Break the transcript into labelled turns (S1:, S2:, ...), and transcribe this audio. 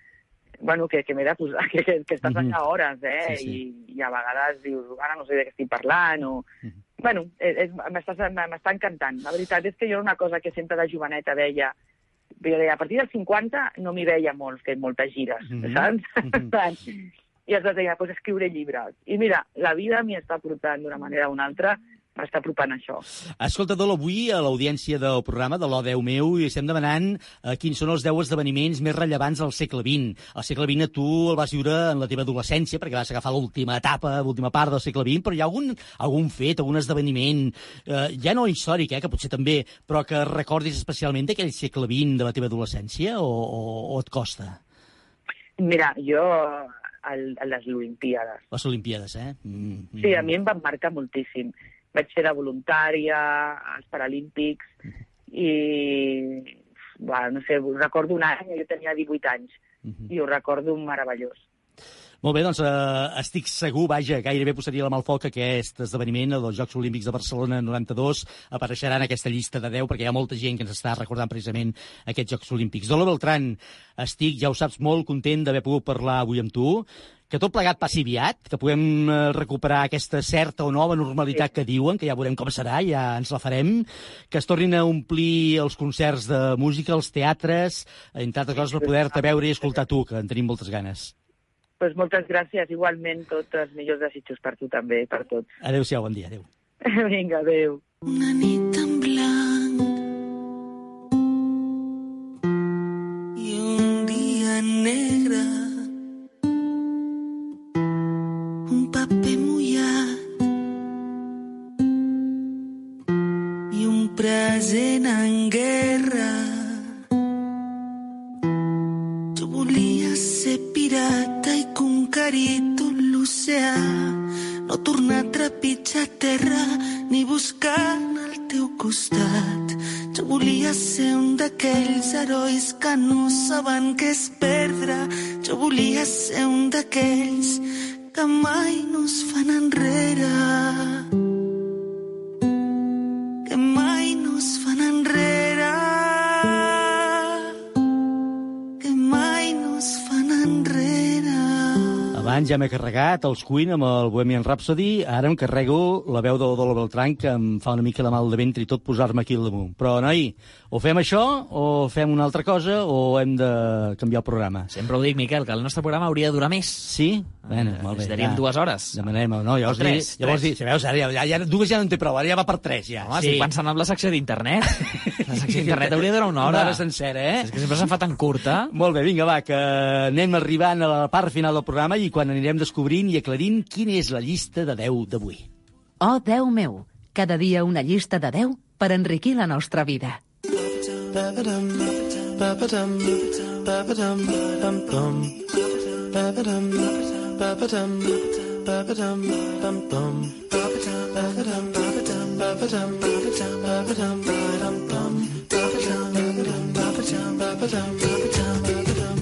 S1: Bueno, que, que m'he de posar, que, que, que estàs
S2: Mhm.
S1: allà hores, eh?
S2: Sí, sí.
S1: I, I a vegades dius, ara no sé de què estic parlant, o... Bueno, és, és, m'està m'està encantant. La veritat és que jo era una cosa que sempre de joveneta deia, jo deia, a partir dels 50 no m'hi veia molt fent moltes gires,
S2: Mhm.
S1: saps? I aleshores deia, pues escriure llibres. I mira, la vida m'hi està portant d'una manera o una altra m'està apropant això.
S2: Escolta, Dol, avui a l'audiència del programa de l'O10 meu i estem demanant eh, quins són els 10 esdeveniments més rellevants del segle XX. El segle XX tu el vas viure en la teva adolescència, perquè vas agafar l'última etapa, l'última part del segle XX, però hi ha algun, algun fet, algun esdeveniment, eh, ja no històric, eh, que potser també, però que recordis especialment d'aquell segle XX de la teva adolescència, o, o, o et costa?
S1: Mira, jo el, a les Olimpíades.
S2: Les Olimpíades, eh? Mm,
S1: Sí, a mi em van marcar moltíssim. Vaig ser de voluntària als Paralímpics i, bueno, no sé, recordo un any, jo tenia 18 anys, i ho recordo meravellós.
S2: Molt bé, doncs eh, estic segur, vaja, gairebé posaria la mà al foc que aquest esdeveniment, el dels Jocs Olímpics de Barcelona 92, apareixerà en aquesta llista de 10, perquè hi ha molta gent que ens està recordant precisament aquests Jocs Olímpics. Dola Beltran, estic, ja ho saps, molt content d'haver pogut parlar avui amb tu, que tot plegat passi aviat, que puguem eh, recuperar aquesta certa o nova normalitat que diuen, que ja veurem com serà, ja ens la farem, que es tornin a omplir els concerts de música, els teatres, entre altres coses, per poder-te veure i escoltar tu, que en tenim moltes ganes.
S1: Pues moltes gràcies, igualment, tots els millors desitjos per tu també, per tots.
S2: Adéu-siau, bon dia, adéu.
S1: Vinga, adéu.
S3: Una nit en blanc i un dia negre un paper mullat i un present en guerra jo volia ser pirata conquerir tot l'oceà no tornar a trepitjar terra ni buscant al teu costat. Jo volia ser un d'aquells herois que no saben què és perdre. Jo volia ser un d'aquells que mai no es fan enrere.
S2: Abans ja m'he carregat els Queen amb el Bohemian Rhapsody, ara em carrego la veu del Dolo Beltran, que em fa una mica de mal de ventre i tot posar-me aquí al damunt. Però, noi, o fem això, o fem una altra cosa, o hem de canviar el programa.
S4: Sempre ho dic, Miquel, que el nostre programa hauria de durar més.
S2: Sí? Bueno, molt bé.
S4: Necessitaríem dues hores.
S2: Demanem, no, llavors,
S4: tres,
S2: dir, llavors
S4: tres.
S2: dir, si veus, ara ja, ja, dues ja no en té prou, ara ja va per tres, ja.
S4: Home, sí. estic pensant en la secció d'internet. La secció d'internet hauria de durar una hora.
S2: Una hora sencera, eh?
S4: És que sempre se'n fa tan curta.
S2: Molt bé, vinga, va, que anem arribant a la part final del programa i quan anirem descobrint i aclarint quina és la llista de 10 d'avui.
S5: Oh, Déu meu, cada dia una llista de 10 per enriquir la nostra vida.
S3: Ba-ba-dum,